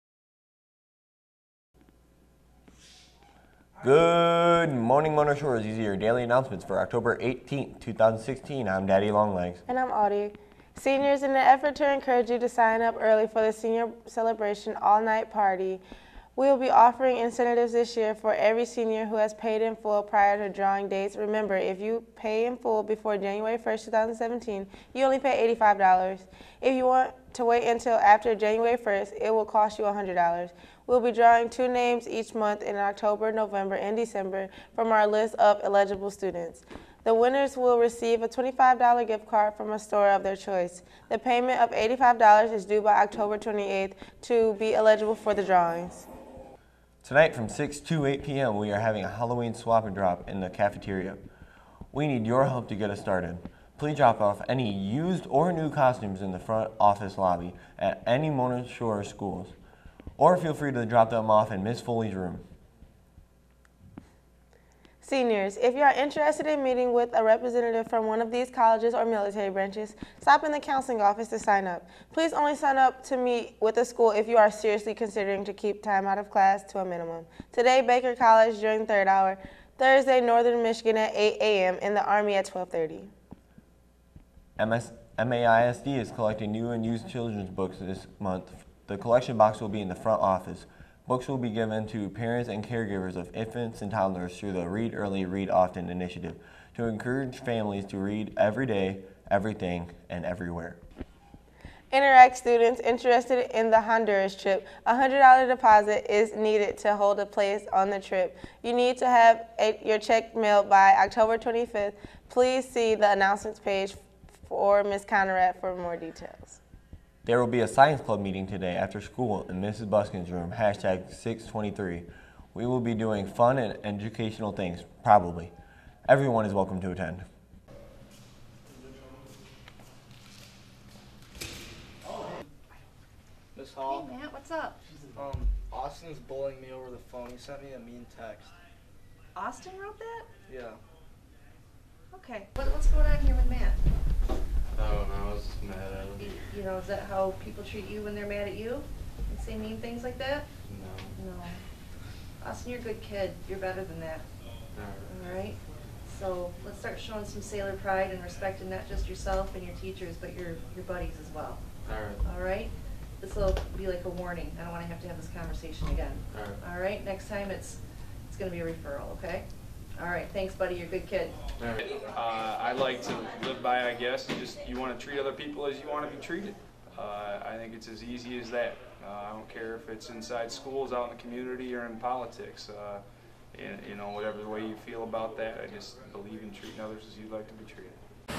Good morning, Mona Shores. These are your daily announcements for October 18th, 2016. I'm Daddy Longlegs. And I'm Audie. Seniors, in an effort to encourage you to sign up early for the Senior Celebration All Night Party, we will be offering incentives this year for every senior who has paid in full prior to drawing dates. Remember, if you pay in full before January 1st, 2017, you only pay $85. If you want to wait until after January 1st, it will cost you $100. We'll be drawing two names each month in October, November, and December from our list of eligible students. The winners will receive a $25 gift card from a store of their choice. The payment of $85 is due by October 28th to be eligible for the drawings. Tonight from 6 to 8 p.m., we are having a Halloween swap and drop in the cafeteria. We need your help to get us started. Please drop off any used or new costumes in the front office lobby at any Mona Shore schools or feel free to drop them off in Miss Foley's room. Seniors, if you are interested in meeting with a representative from one of these colleges or military branches, stop in the counseling office to sign up. Please only sign up to meet with a school if you are seriously considering to keep time out of class to a minimum. Today, Baker College during third hour. Thursday, Northern Michigan at 8 a.m. and the Army at 1230. MS, MAISD is collecting new and used children's books this month the collection box will be in the front office. Books will be given to parents and caregivers of infants and toddlers through the Read Early, Read Often initiative to encourage families to read every day, everything, and everywhere. Interact students interested in the Honduras trip, a $100 deposit is needed to hold a place on the trip. You need to have a, your check mailed by October 25th. Please see the announcements page for Ms. Conrad for more details. There will be a science club meeting today after school in Mrs. Buskin's room, hashtag 623. We will be doing fun and educational things, probably. Everyone is welcome to attend. Miss Hall? Hey Matt, what's up? Um, Austin's bullying me over the phone. He sent me a mean text. Austin wrote that? Yeah. Okay. What, what's going on here with Matt? I don't know, I was just mad at him. You know, is that how people treat you when they're mad at you? And say mean things like that? No. No. Austin, you're a good kid. You're better than that. Alright. So let's start showing some sailor pride and respecting not just yourself and your teachers, but your, your buddies as well. Alright. All right? This will be like a warning. I don't want to have to have this conversation again. Alright. All right? Next time it's, it's going to be a referral, okay? All right, thanks, buddy. You're a good kid. Alright. Uh, I like to live by, I guess, just you want to treat other people as you want to be treated. Uh, I think it's as easy as that. Uh, I don't care if it's inside schools, out in the community, or in politics. Uh, and, you know, whatever the way you feel about that, I just believe in treating others as you'd like to be treated.